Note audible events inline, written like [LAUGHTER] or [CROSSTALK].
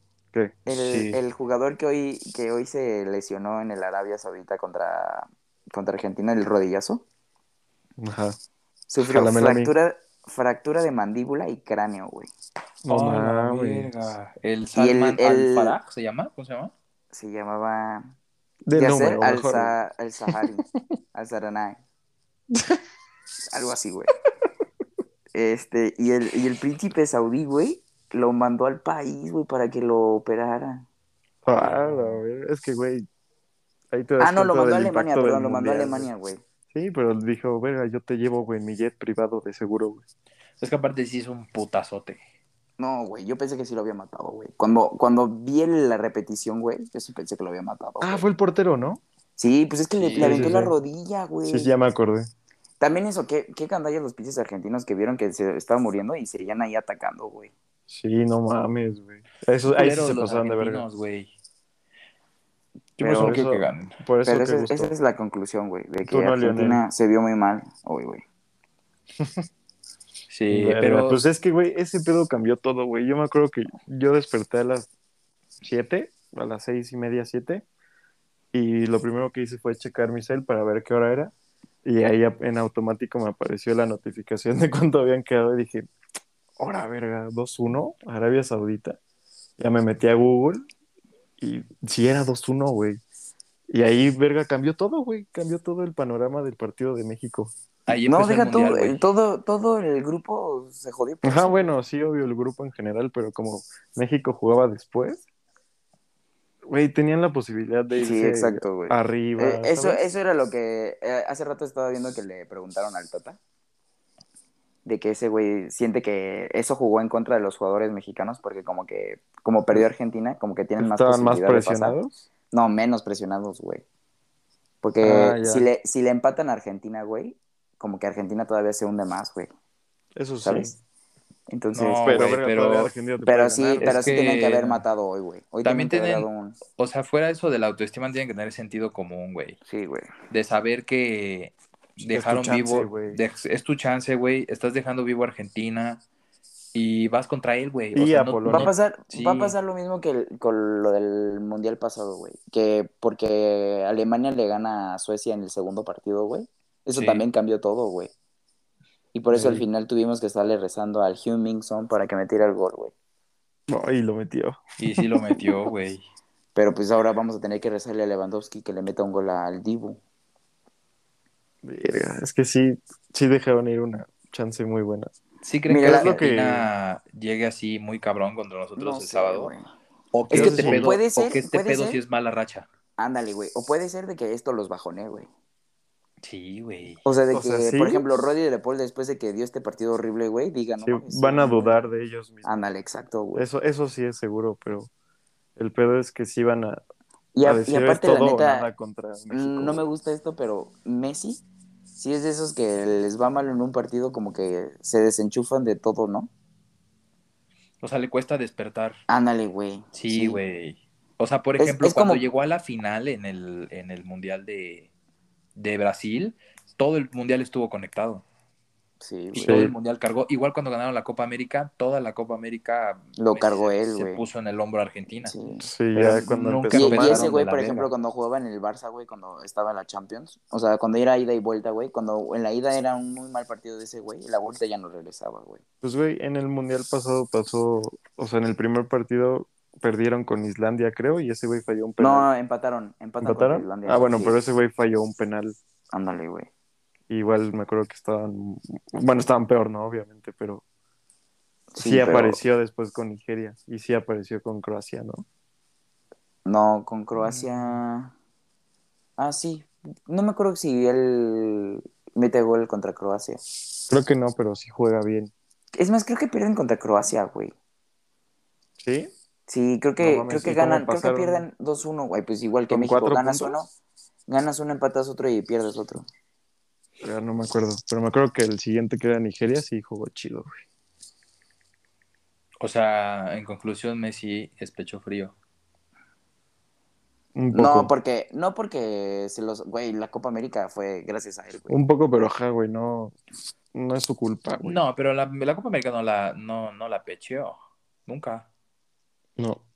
¿Qué? El, Sí. el jugador que hoy, que hoy se lesionó en el Arabia Saudita contra, contra Argentina, el rodillazo, Ajá. sufrió Jálamela a mí. fractura, fractura de mandíbula y cráneo, güey. No Oh, la mames. verga. El Salman el- el- Al-Faraj, ¿se llama? ¿Cómo se llama? Se llamaba De Yasser número, mejor, güey. al-Sa- [LAUGHS] al-Sahari, al-Saranay. Algo así, güey. Este, y el, y el príncipe saudí, güey, lo mandó al país, güey, para que lo operara. Ah, la verga. Es que, güey, ahí te das Ah, no, lo mandó cuenta a del Alemania, impacto del perdón, lo mandó a mundial, güey. Alemania, güey. Sí, pero dijo, verga, yo te llevo, güey, en mi jet privado de seguro, güey. Es que aparte sí es un putazote. No, güey, yo pensé que sí lo había matado, güey. Cuando, cuando vi el- la repetición, güey, yo sí pensé que lo había matado. Ah, güey. fue el portero, ¿no? Sí, pues es que le, Sí, le aventó sí, la sí. rodilla, güey. Sí, sí, ya me acordé. También eso, qué, qué canallas los pinches argentinos que vieron que se estaba muriendo y seguían ahí atacando, güey. Sí, no mames, güey. Eso, ahí sí Culeros se los pasaron de verga. argentinos, güey. Yo Pero- mejor por quiero eso- que ganen. Por eso Pero te esa, es- gustó. esa es la conclusión, güey, de que Tú no, Argentina Lionel. se vio muy mal hoy, güey. Sí, Verga, pero Pues es que, güey, ese pedo cambió todo, güey. Yo me acuerdo que yo desperté a las 7, a las seis y media, 7. Y lo primero que hice fue checar mi cel para ver qué hora era. Y ahí a- en automático me apareció la notificación [LAUGHS] de cuánto habían quedado. Y dije, hora verga, 2-1, Arabia Saudita. Ya me metí a Google. Y sí era 2-1, güey. Y ahí, verga, cambió todo, güey. Cambió todo el panorama del partido de México. ahí No, empezó el deja tú, mundial, el- güey. todo, todo el grupo se jodió. por Ajá, eso. bueno, sí, obvio, el grupo en general, pero como México jugaba después, güey, tenían la posibilidad de irse Sí, exacto, güey. arriba. Eh, eso, ¿sabes? eso era lo que eh, hace rato estaba viendo que le preguntaron al Tata. De que ese güey siente que eso jugó en contra de los jugadores mexicanos porque como que, como perdió Argentina, como que tienen más Estaban más posibilidad de pasar. presionados. No, menos presionados, güey. Porque Ah, ya. si le, si le empatan a Argentina, güey, como que Argentina todavía se hunde más, güey. Eso Pues sí. ¿Sabes? Entonces, No, pero, güey, verga, pero- todavía Argentina te pero puede sí, ganar, güey. pero Es sí tenían que que- haber matado hoy, güey. Hoy También tenían que haber tienen- dado un... O sea, fuera eso de la autoestima, tienen que tener sentido común, güey. Sí, güey. De saber que Es dejaron tu chance, vivo. güey. de- es tu chance, güey. Estás dejando vivo a Argentina y vas contra él, güey. Y sea, a no- Polonia. Va no- a pasar, sí. va a pasar lo mismo que el- con lo del mundial pasado, güey. Que porque Alemania le gana a Suecia en el segundo partido, güey. Eso Sí. también cambió todo, güey. Y por eso al Sí. final tuvimos que estarle rezando al Hugh Minson para que metiera el gol, güey. No, y lo metió. Y sí lo metió, güey. Pero pues ahora vamos a tener que rezarle a Lewandowski que le meta un gol al Dibu. Verga, es que sí, sí dejaron ir una chance muy buena. ¿Sí creen Mira, que lo que- Argentina llegue así muy cabrón contra nosotros No el sé, sábado? güey. O Es que este sí. pedo, puede o ser, que este puede pedo ser. sí es mala racha. Ándale, güey. O puede ser de que esto los bajone, güey. Sí, güey. O sea, de O que, sea, sí. por ejemplo, Rodri de Paul, después de que dio este partido horrible, güey, digan. Sí, van a dudar de ellos mismos. Ándale, exacto, Ah, güey. Eso, eso sí es seguro, pero el pedo es que sí van a, Y, a a- y decir es aparte, la todo o neta, mm, nada contra México. no me güey. gusta esto, pero Messi, sí es de esos que les va mal en un partido, como que se desenchufan de todo, ¿no? O sea, le cuesta despertar. Ándale, güey. Sí, güey. O sea, por Es- ejemplo, es cuando como- llegó a la final en el, en el Mundial de, de Brasil, todo el Mundial estuvo conectado. Sí, Y güey. todo el Mundial cargó. Igual cuando ganaron la Copa América, toda la Copa América Lo pues, cargó se- él, Se güey. puso en el hombro a Argentina. Sí. Sí, Pero ya cuando nunca Y, empezó y empezaron ese güey, de la por verga. ejemplo, cuando jugaba en el Barça, güey, cuando estaba en la Champions, o sea, cuando era ida y vuelta, güey, cuando en la ida era un muy mal partido de ese güey, la vuelta ya no regresaba, güey. Pues, güey, en el mundial pasado pasó, o sea, en el primer partido perdieron con Islandia, creo, y ese güey falló un penal. No, empataron, empatan ¿Empataron? con Irlanda. ah, bueno, Sí. pero ese güey falló un penal. Ándale, güey. Igual me acuerdo que estaban, bueno, estaban peor, ¿no? Obviamente, pero sí, pero- apareció después con Nigeria y sí apareció con Croacia, ¿no? No, con Mm. Croacia. Ah, sí. No me acuerdo si él mete gol contra Croacia. Creo que no, pero sí juega bien. Es más, creo que pierden contra Croacia, güey. ¿Sí? Sí, creo que, No mames, creo que ¿y cómo ganan, creo que pasaron? pierden 2-1, güey. Pues igual que ¿Con México, cuatro ganas uno, puntos? ganas uno, empatas otro y pierdes otro. Ya no me acuerdo. Pero me acuerdo que el siguiente que era Nigeria sí jugó chido, güey. O sea, en conclusión, Messi es pecho frío. Un poco. No, porque, no porque se los, güey, la Copa América fue gracias a él, güey. Un poco, pero ja, güey, no, no es su culpa, güey. No, pero la, la Copa América no la, no, no la pecheó. Nunca. No.